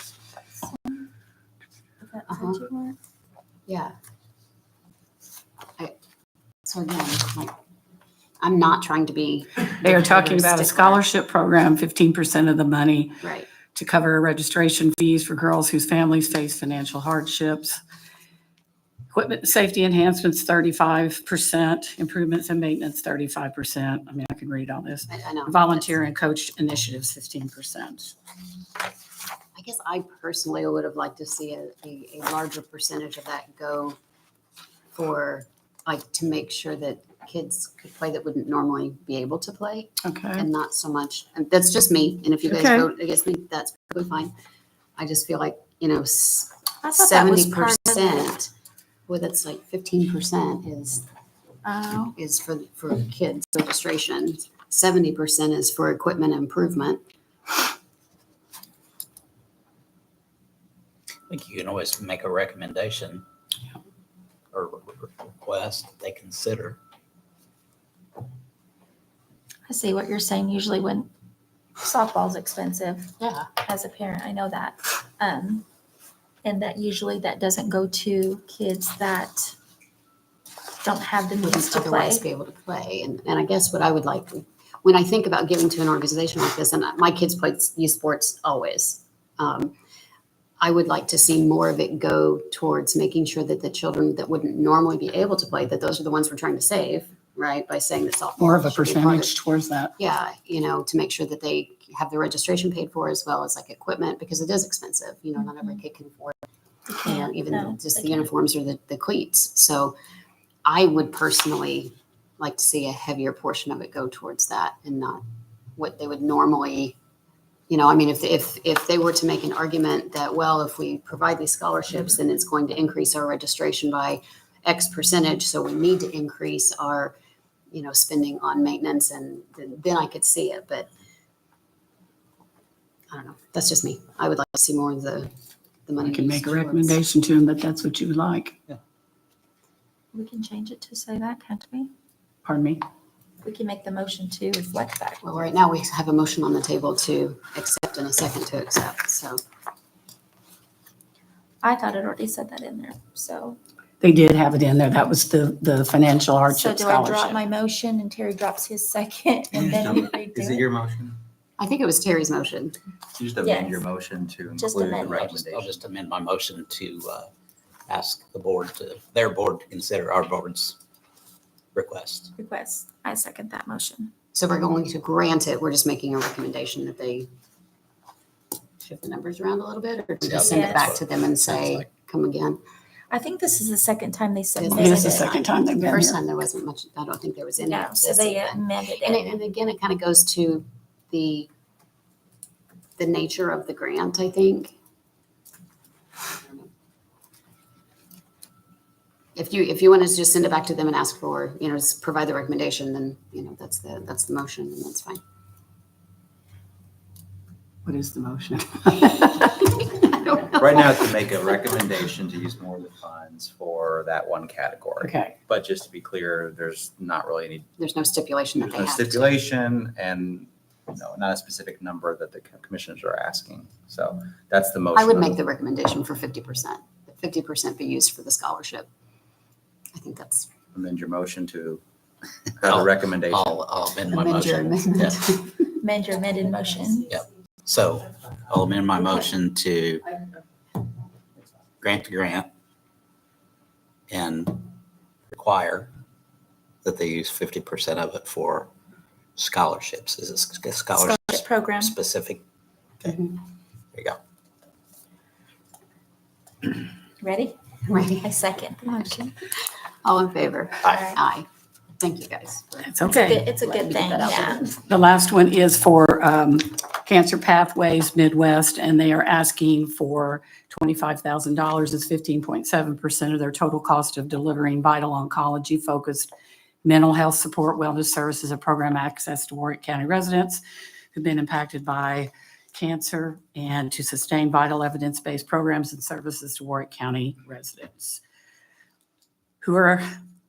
Uh-huh. Yeah. I- So again, like, I'm not trying to be. they are talking about a stickler. scholarship program, fifteen percent of the money Right, to cover registration fees for girls whose families face financial hardships. Equipment and safety enhancements, thirty-five percent, improvements and maintenance, thirty-five percent. I mean, I can read all this. I, I know. Volunteer and coach initiatives, fifteen percent. I guess I personally would have liked to see a, a, a larger percentage of that go for, like, to make sure that kids could play that wouldn't normally be able to play Okay, and not so much, and that's just me, and if you guys Okay. vote against me, that's perfectly fine. I just feel like, you know, seventy I thought that was part of the- percent, well, that's like fifteen percent is Oh, is for, for kids registration. Seventy percent is for equipment improvement. I think you can always make a recommendation or re- re- request that they consider. I see what you're saying. Usually when softball's expensive Yeah. as a parent, I know that. Um, and that usually that doesn't go to kids that don't have the means Wouldn't to play. otherwise be able to play. And, and I guess what I would like, when I think about giving to an organization like this, and my kids played youth sports always. um, I would like to see more of it go towards making sure that the children that wouldn't normally be able to play, that those are the ones we're trying to save, right? By saying that softball. more of a should be part percentage towards that. yeah, you know, to make sure that they have their registration paid for as well as like equipment because it is expensive. You know, not every kid can afford, you know, even no, just they the can't. uniforms or the, the cleats. So I would personally like to see a heavier portion of it go towards that and not what they would normally, you know, I mean, if, if, if they were to make an argument that, well, if we provide these scholarships, then it's going to increase our registration by X percentage, so we need to increase our you know, spending on maintenance and th- then I could see it, but I don't know. That's just me. I would like to see more of the, the money. I can used make a towards- recommendation to them that that's what you would like. We can change it to say that, can't we? Pardon me? We can make the motion to reflect that. Well, right now we have a motion on the table to accept and a second to accept. So I thought it already said that in there, so. They did have it in there. That was the, the financial hardship So do I drop scholarship. my motion and Terry drops his second and then we Is it redo it? your motion? I think it was Terry's motion. You Just amend Yes. your motion to Just include the amend it. I'll just- I'll recommendation. just amend my motion to uh, ask the board to, their board to consider our board's request. Request. I second that motion. So we're going to grant it. We're just making a recommendation that they shift the numbers around a little bit or Yeah, just send it that's back what to them and say, like. come again. I think this is the second time they It is submitted It is the it. second time they've The been first here. time there wasn't much, I don't think there was any. No, of so this they even. amended And, it. uh, it- and again, it kind of goes to the, the nature of the grant, I think. If you, if you want to just send it back to them and ask for, you know, just provide the recommendation, then, you know, that's the, that's the motion and that's fine. What is the motion? I don't know. Right now, to make a recommendation to use more of the funds for that one category. Okay, But just to be clear, there's not really any, There's no stipulation that there's they no have to. stipulation and, no, not a specific number that the commissioners are asking. So that's the motion. I would make the recommendation for fifty percent, fifty percent be used for the scholarship. I think that's, Amend your motion to have a recommendation. I'll, I'll amend my amend your motion. Yeah. amendment. Amend your amended motion. So I'll amend my motion to grant the grant and require that they use fifty percent of it for scholarships. Is it sc- scholarship Scholarship program. specific? Okay, there you go. Ready? Right. I second the motion. All in favor? Aye. Aye. Thank you, guys. for- it's okay. It's a Let good me thing, get that out yeah. The last one is for um, Cancer Pathways Midwest, and they are asking for $25,000. It's 15.7% of their total cost of delivering vital oncology-focused mental health support, wellness services, and program access to Warwick County residents who've been impacted by cancer and to sustain vital evidence-based programs and services to Warwick County residents who are,